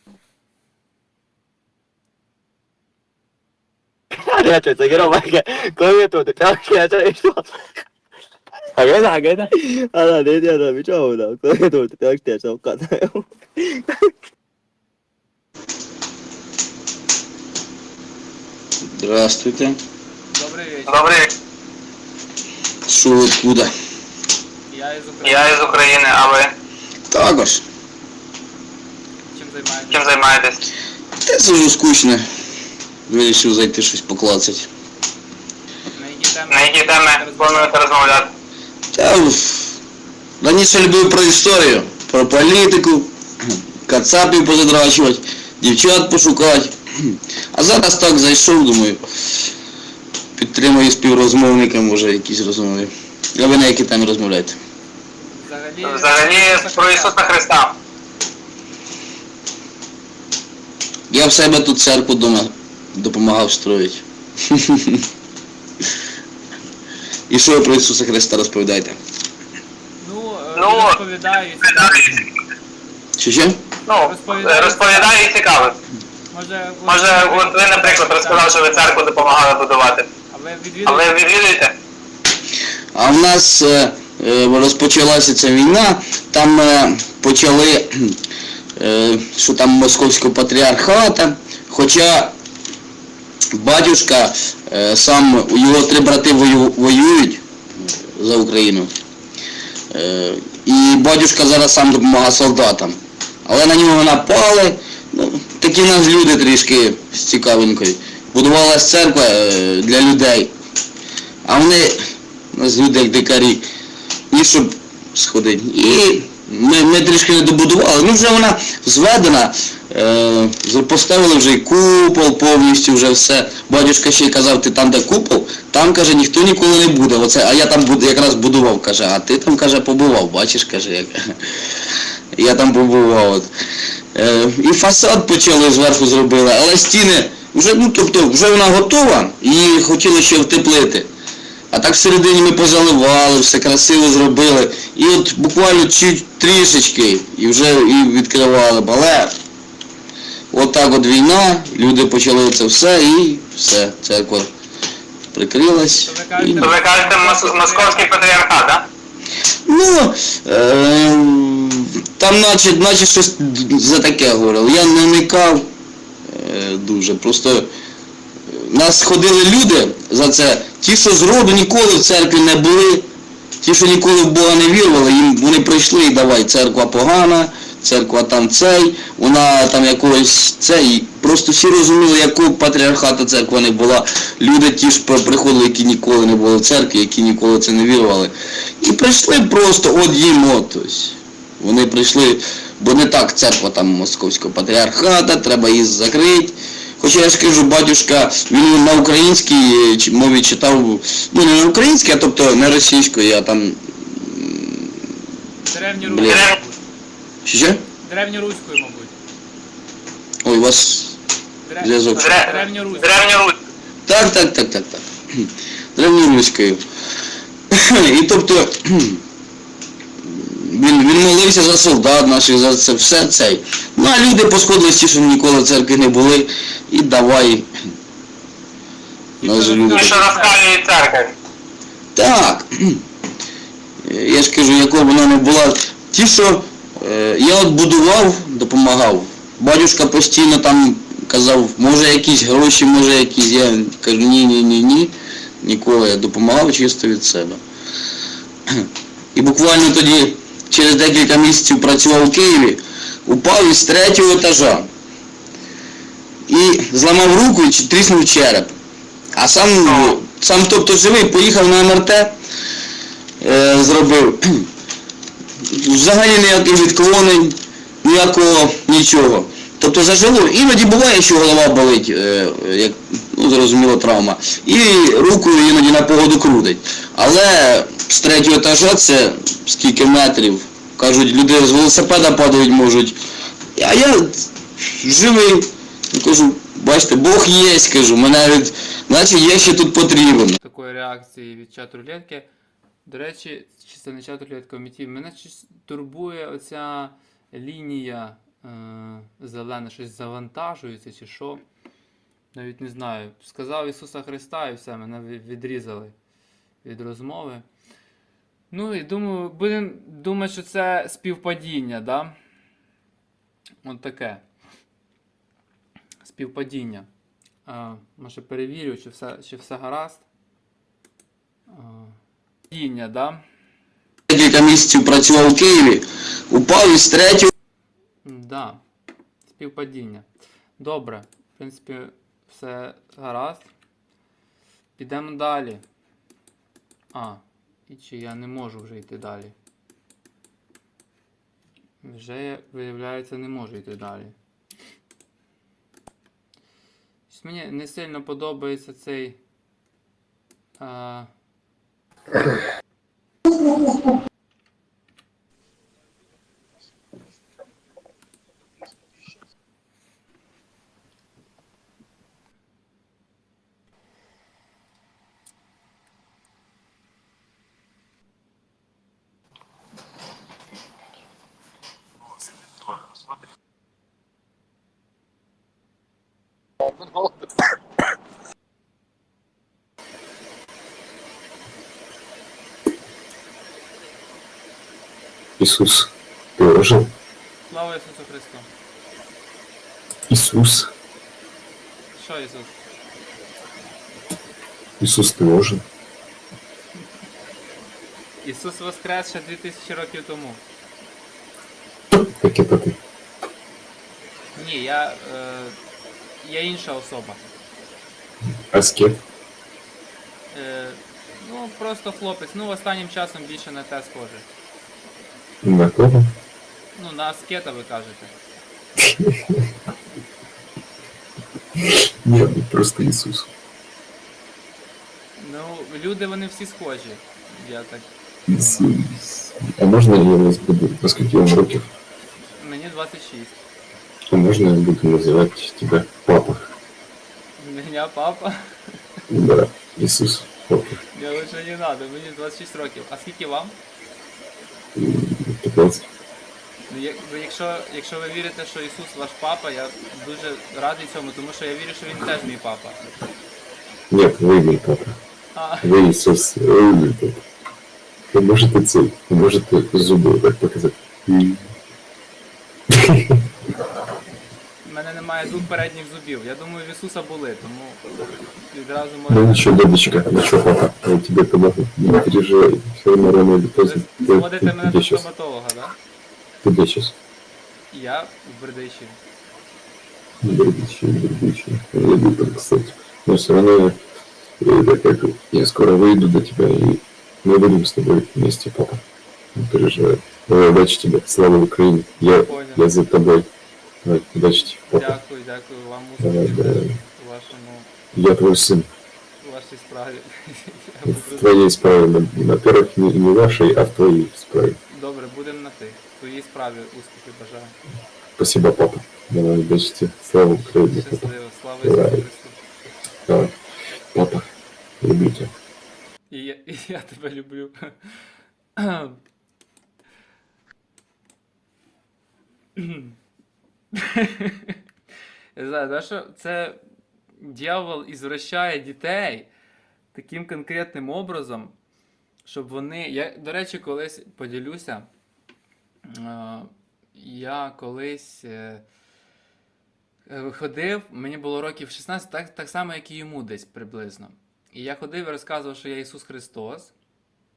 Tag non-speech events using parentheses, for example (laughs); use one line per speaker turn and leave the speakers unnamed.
해야죠. 이런 말이야. 거기에 또 짜게 하자. 아, 괜찮아, 괜찮아. 아, 나 내디야, 나 미쳐보다. 거기에 또 짜게 하자. 가나요?
Здравствуйте.
Добрый вечер.
Добрый
вечер. Шу откуда?
Я из Украины.
Я из Украины, а вы?
Також.
Чем
занимаетесь? Чем
занимаетесь? Це дуже скучно. Вирішив зайти щось поклацати.
На які теми?
Плануєте розмовляти?
Та раніше любив про історію, про політику, кацапів позадрачувати, дівчат пошукати. А зараз так зайшов, думаю. Підтримую співрозмовника, може якісь розмови. А ви на які темі розмовляєте?
Взагалі,
Взагалі про Ісуса Христа.
Я в себе тут церкву дома допомагав строїти. І що ви про Ісуса Христа розповідаєте?
Ну, е,
Ну,
розповідаю, цікаво.
Що?
Ну,
Розповідаю.
розповідаю і цікаво.
Може,
Може, от ви, наприклад, розказали, що ви церкву допомагали будувати.
А ви
А
відвідуєте?
ви відвідуєте?
А в нас е, е, розпочалася ця війна, там е, почали, е, що там московського патріархата, хоча батюшка е, сам, його три брати воюють за Україну. Е, і батюшка зараз сам допомагає солдатам. Але на нього напали, ну, такі в нас люди трішки з цікавенькою. будувалась церква е, для людей. А вони, у нас люди як дикарі, і щоб сходити. І ми, трішки не добудували. Ну вже вона зведена, е, поставили вже і купол повністю, вже все. Батюшка ще й казав, ти там, де купол, там каже, ніхто ніколи не буде. Оце, а я там якраз будував, каже, а ти там каже, побував, бачиш, каже, як. (laughs) Я там побував. От. Е, і фасад почали зверху зробили, але стіни вже, ну тобто, вже вона готова, її хотіли ще втеплити. А так всередині ми позаливали, все красиво зробили. І от буквально чуть трішечки і вже і відкривали. б. Але от так от війна, люди почали це все і все, церква прикрилась.
То ви кажете,
І-
ви кажете московський патріархат, так?
Ну, е, там наче, наче щось за таке говорили. Я не вникав е, дуже. Просто нас ходили люди за це. Ті, що з роду ніколи в церкві не були, ті, що ніколи в Бога не вірували, їм вони прийшли і давай, церква погана, церква там цей, вона там якогось цей. Просто всі розуміли, якого патріархата церква не була. Люди ті ж приходили, які ніколи не були в церкві, які ніколи це не вірували. І прийшли просто от їм от. Вони прийшли, бо не так церква там московського патріархата, треба її закрити. Хоча я ж кажу, батюшка, він на українській е, мові читав, ну не на українській, а тобто не російською, а там.
древньоруською, мабуть.
Що? що?
Древньоруською, мабуть.
Ой, у вас. Зв'язок.
Дре-
Древньоруською.
Древньорусь.
Так, так, так, так, так. Древньоруською. (clears throat) І тобто він, він молився за солдат наших, за це все цей. Ну а люди посходились ті, що ніколи в церкві не були, і давай. Нас люди.
Що розкалює церкви.
Так. Я ж кажу, якого б вона не була. Ті, що е, я от будував, допомагав. Батюшка постійно там казав, може якісь гроші, може якісь. Я кажу, ні, ні, ні, ні. Ніколи я допомагав чисто від себе. І буквально тоді, через декілька місяців працював у Києві, упав із третього етажа. І зламав руку і тріснув череп. А сам, сам тобто живий, поїхав на МРТ, е, зробив. (clears throat) Взагалі ніяких відклонень, ніякого нічого. Тобто зажило. Іноді буває, що голова болить, е, як ну, зрозуміло, травма. І руку іноді на погоду крутить. Але з третього етажа це скільки метрів. Кажуть, люди з велосипеда падають можуть. А я живий. Кажу, бачите, Бог є, кажу, мене від, наче є ще тут потрібен.
такої реакції від чату рулетки. До речі, чи це не чат рулетки комітів, мене турбує оця лінія е, зелена, щось завантажується чи що. Навіть не знаю. Сказав Ісуса Христа і все, мене відрізали від розмови. Ну і думаю, будемо думати, що це співпадіння, да? От таке. Співпадіння. А, може перевірю, чи все, чи все гаразд. Падіння, да?
Декілька місяців працював у Києві, упав із третього.
Да. Співпадіння. Добре. В принципі, все гаразд. Підемо далі. А, і чи я не можу вже йти далі? Вже виявляється, не можу йти далі. Мені не сильно подобається цей. А...
men Ісус, ти ожив?
Слава Ісусу Христу.
Ісус.
Що Ісус?
Ісус, ти ожив?
Ісус воскрес ще 2000 років тому.
Яке ти?
Ні, я... Е я інша особа.
Аскет?
Е, ну, просто хлопець. Ну, останнім часом більше на те схоже.
На кого?
Ну, на аскета ви кажете.
Нет, ну просто Иисус.
Ну, люди вони всі схожі. Я так.
Иисус. А можно я вас буду, насколько вам років?
Мені 26
что можно будет называть тебя папа.
Меня папа?
Да, Иисус папа.
Мне лучше не надо, Мне 26 років. А скільки вам?
15.
Ну, ну, якщо, якщо ви вірите, що Ісус ваш папа, я дуже радий цьому, тому що я вірю, що він теж мій папа.
Ні, ви мій папа.
А.
Ви Ісус, ви мій папа. Ви можете це, ви можете зуби так
показати немає двох передніх зубів. Я думаю, в Ісуса були, тому відразу
ну,
можна...
Ну нічого, дедочка, нічого я тобі помогу. Не переживай, все одно рано или поздно.
Мене до стоматолога, так? Да?
Ти де щас?
Я в Бердичі.
Бердичі, Бердичі. Я люблю там, кстати. Но ну, все равно я, так как я скоро выйду до тебя и мы будем с тобой вместе, папа. Не переживай. Удачи тебе, слава Украине. Я, я за тобой. Давай, удачи тебе, папа.
Дякую, дякую вам
Давай,
успіхів
давай.
у вашому
Я твой сын.
у вашій справі. Я
В
буду-
твоей справе, на- во-первых, не, не вашей, а в твоей справе.
Добре, будемо на ти. В твоїй справі успіхів бажаю.
Спасибо, папа. Давай, удачи тебе. Слава Украине, папа.
Щасливо, слава Ісусу
Давай.
Христу.
Давай. Папа, люблю тебя.
І я, і я тебе люблю. (clears throat) Я знаю, да, що це дьявол ізвращає дітей таким конкретним образом, щоб вони. Я, до речі, колись поділюся. Я колись е, е, ходив, мені було років 16, так, так само, як і йому десь приблизно. І я ходив і розказував, що я Ісус Христос.